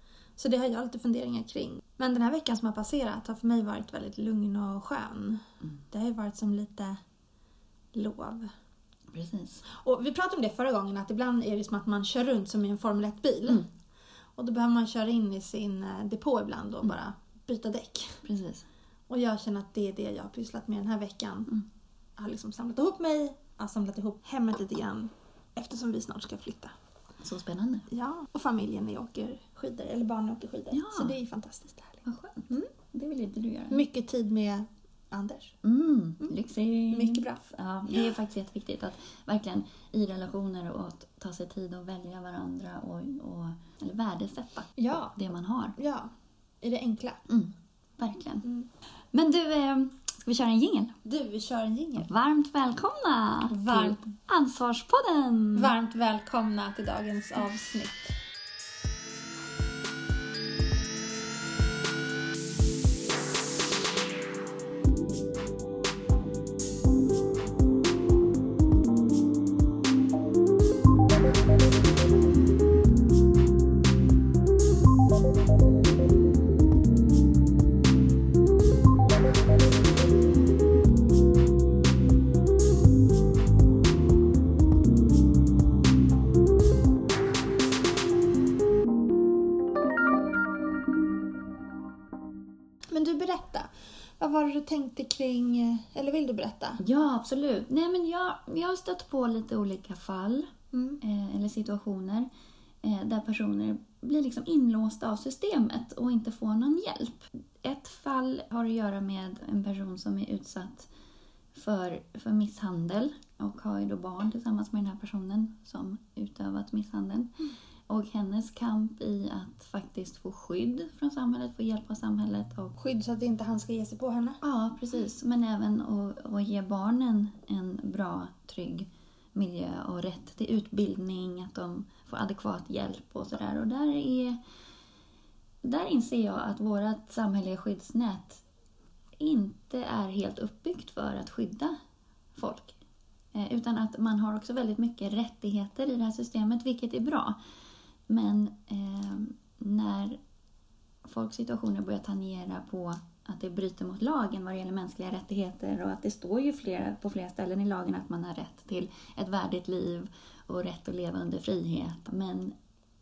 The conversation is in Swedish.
Så det har jag lite funderingar kring. Men den här veckan som har passerat har för mig varit väldigt lugn och skön. Det har ju varit som lite lov. Precis. Och vi pratade om det förra gången, att ibland är det som att man kör runt som i en Formel 1-bil. Och då behöver man köra in i sin eh, depå ibland och bara byta däck. Precis. Och jag känner att det är det jag har pysslat med den här veckan. Jag har liksom samlat ihop mig, jag har samlat ihop hemmet lite grann eftersom vi snart ska flytta. Så spännande. Ja, och familjen när jag åker skidor, eller barnen åker skidor. Ja. Så det är ju fantastiskt härligt. Vad skönt. Mm. Det vill inte du göra. Mycket tid med Anders. Mm, lyxigt. Mycket bra. Ja, det är faktiskt jätteviktigt att verkligen i relationer och att ta sig tid att välja varandra och, och eller värdesätta Ja. det man har. Ja. i det enkla. Mm, verkligen. Mm. Men du, eh, ska vi köra en jingel? Du, vi kör en jingel. Varmt välkomna Varmt. till Ansvarspodden! Varmt välkomna till dagens avsnitt. Men du, berätta. Vad var det du tänkte kring, eh, eller vill du berätta? Ja, absolut. Nej, men jag, jag har stött på lite olika fall Mm. eh, eller situationer eh, där personer blir liksom inlåsta av systemet och inte får någon hjälp. Ett fall har att göra med en person som är utsatt för, för misshandel och har ju då barn tillsammans med den här personen som utövat misshandeln. Och hennes kamp i att faktiskt få skydd från samhället, få hjälp av samhället och Skydd så att inte han ska ge sig på henne. Ja, precis. Men även att, att ge barnen en bra, trygg miljö och rätt till utbildning, att de får adekvat hjälp och sådär. Och där, är, där inser jag att vårt samhälleliga skyddsnät inte är helt uppbyggt för att skydda folk. Eh, Utan att man har också väldigt mycket rättigheter i det här systemet, vilket är bra. Men eh, när folks situationer börjar tangera på att det bryter mot lagen vad det gäller mänskliga rättigheter och att det står ju flera, på flera ställen i lagen att man har rätt till ett värdigt liv och rätt att leva under frihet. Men